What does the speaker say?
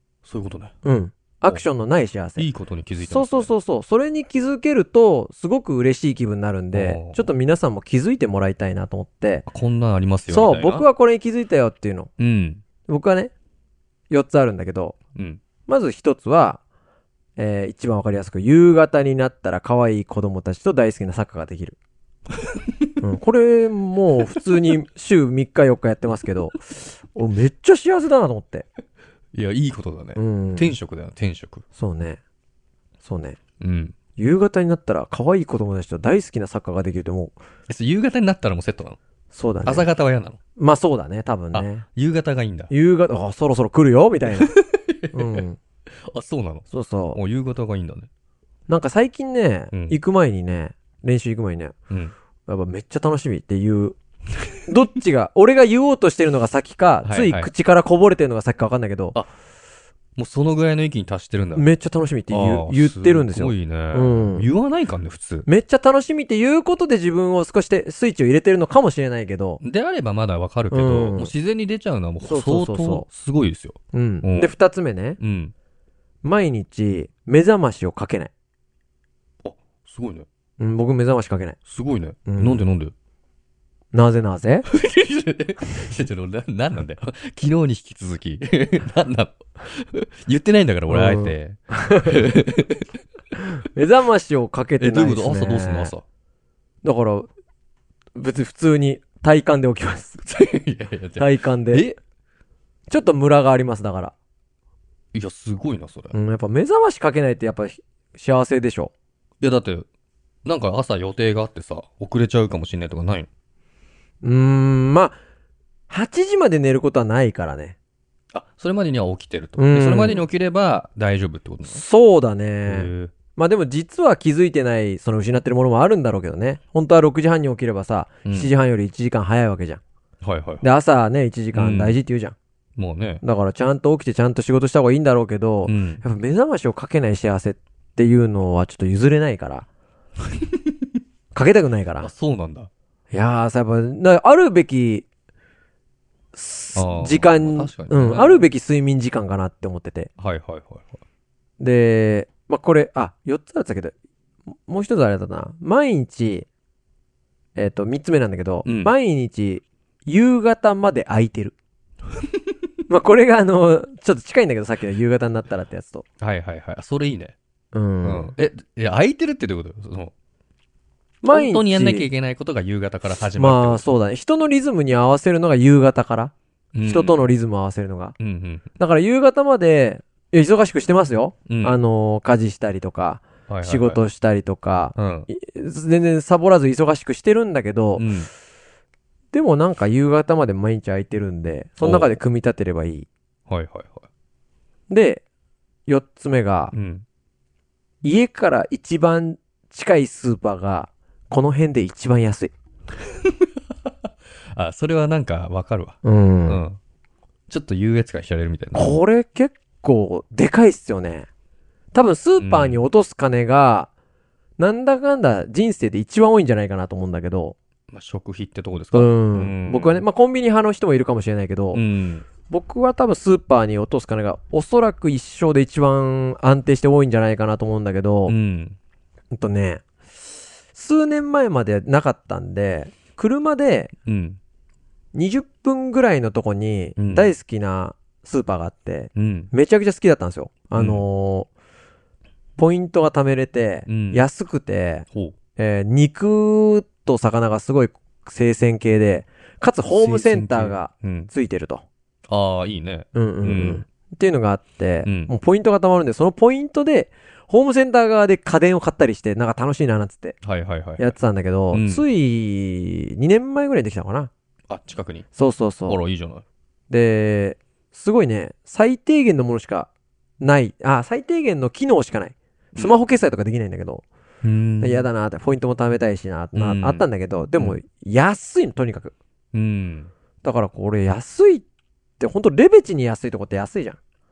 そういうことね。うん。アクションのない幸せ。いいことに気づいた、そうそうう。そうそう。それに気づけると、すごく嬉しい気分になるんでお、ちょっと皆さんも気づいてもらいたいなと思って、あこんなんありますよ。みそたう、いな僕。はこれに気づいたよっていうの。うん。僕はね、4つあるんだけど、うん。まず一つは、えー一番わかりやすく、夕方になったら可愛い子供たちと大好きなサッカーがで きる。うん、これ、もう普通に週3日4日やってますけど、おめっちゃ幸せだなと思って。いや、いいことだね。うん。天職だよ、天職。そうね。そうね。うん。夕方になったら可愛い子供たちと大好きなサッカーができるってもう、えそう夕方になったらもうセットなの、そうだ朝ね。方は嫌なのまあそうだね、多分ね。夕方がいいんだ。夕方、あ、そろそろ来るよみたいな。 うん。あ、そうなのそうそう。お夕方がいいんだね。なんか最近ね、うん行く前にね、練習行く前にね、うん。やっぱめっちゃ楽しみっていう。 どっちが、俺が言おうとしてるのが先か、はいつい口からこぼれてるのが先か分かんないけどあ、もうそのぐらいの域に達してるんだ。めっちゃ楽しみって言ああう言ってるんですすごよ。いね。うん言わないかんね、普通。めっちゃ楽しみっていうことで自分を少しでスイッチを入れてるのかもしれないけど、であればまだわかるけど、うんもう自然に出ちゃうのはもうそう相そうそうそう当すごいですよ。うん。うんで、二つ目ね、うん。毎日目覚ましをかけない。すごいね。うん、僕目覚ましかけない。すごいね。うんなんでなんでなぜ なぜちょちょななんなんだよ。昨日に引き続き。 なんなの言ってないんだから、俺、あえて。目覚ましをかけえ、てどなういいうでこす、とね。朝どうすんの朝。だから、別に普通に体感で起きます。いやいやじゃあ体感で。えちょっとムラがあります、だから。いや、すごいな、それ。いうん、やっぱ目覚ましかけないってやっぱひ幸せでしょ。や、だって、なんか朝予定があってさ、遅れちゃうかもしんないとかないのうーん、まあ、8時まで寝ることはないからね。あ、それまでには起きてると。うんでそれまでに起きれば大丈夫ってことなのそうだへね。ーまあでも実は気づいてない、その失ってるものもあるんだろうけどね。本当は6時半に起きればさ、うん7時半より1時間早いわけじゃん。はいはいはい。で、朝ね、1時間大事って言うじゃん。もうね。だからちゃんと起きてちゃんと仕事した方がいいんだろうけど、うん。 やっぱ目覚ましをかけない幸せっていうのはちょっと譲れないから。かけたくないからあ、。そうなんだ。いやー、さ、やっぱ、なあるべき、すあー時間、確かにねうん、あるべき睡眠時間かなって思ってて。はいはいはいはい。で、まあ、これ、あ、4つあったけど、ももう一つあれだな。毎日、えっ、と、3つ目なんだけど、うん毎日、夕方まで空いてる。 まあ、これがあの、ちょっと近いんだけど、さっきの夕方になったらってやつと。はいはいはい。あそれいいね。う。うんん。え、いや、空いてるってどういうことその、毎日本当にやんなきゃいけないことが夕方から始まる。まあ、そうだね。人のリズムに合わせるのが夕方から。うん人と。のリズムを合わせるのが。うんうんだから夕方まで、いや忙しくしてますよ。うん。あの、家事したりとか、はいはいはい仕。事したりとか、うん。い全然サボらず忙しくしてるんだけど、うん。でもなんか夕方まで毎日空いてるんで、その中で組み立てればいい。はいはいはい。で、四つ目がう、ん。家から一番近いスーパーが、この辺で一番安い。あ、それはなんかわかるわ。う。うんん。ちょっと優越感惹かれるみたいな。これ結構でかいっすよね。多分スーパーに落とす金が、なんだかんだ人生で一番多いんじゃないかなと思うんだけど、まあ、食費ってとこですかううんん。僕はね、まあコンビニ派の人もいるかもしれないけど、うん。僕は多分スーパーに落とす金がおそらく一生で一番安定して多いんじゃないかなと思うんだけど、ううん、ん。とね、数年前までなかったんで、車でうん。 20分ぐらいのとこにうん大好きなスーパーがあって、うん。めちゃくちゃ好きだったんですよ。あのーポイントが貯めれて、うん安くて、ほう。えー肉と魚がすごい生鮮系で、かつホームセンターがうん。ついてると。ああ、いいね。うんうんうんうんっていうのがあって、うんもうポイントが貯まるんで、そのポイントで、ホームセンター側で家電を買ったりして、なんか楽しいななんつってはいはいはい。やってたんだけど、うんつい2年前ぐらいにできたのかな。あ、近くに。そうそうあそう。ら、いいじゃない。で、すごいね、最低限のものしかない。あ、最低限の機能しかない。スマホ決済とかできないんだけど、うん嫌。だなって、ポイントも貯めたいしなってな、うんあったんだけど、でもう、安いの、とにかく。うん。だからこれ安いって、本当レベチに安いとこって安いじゃん。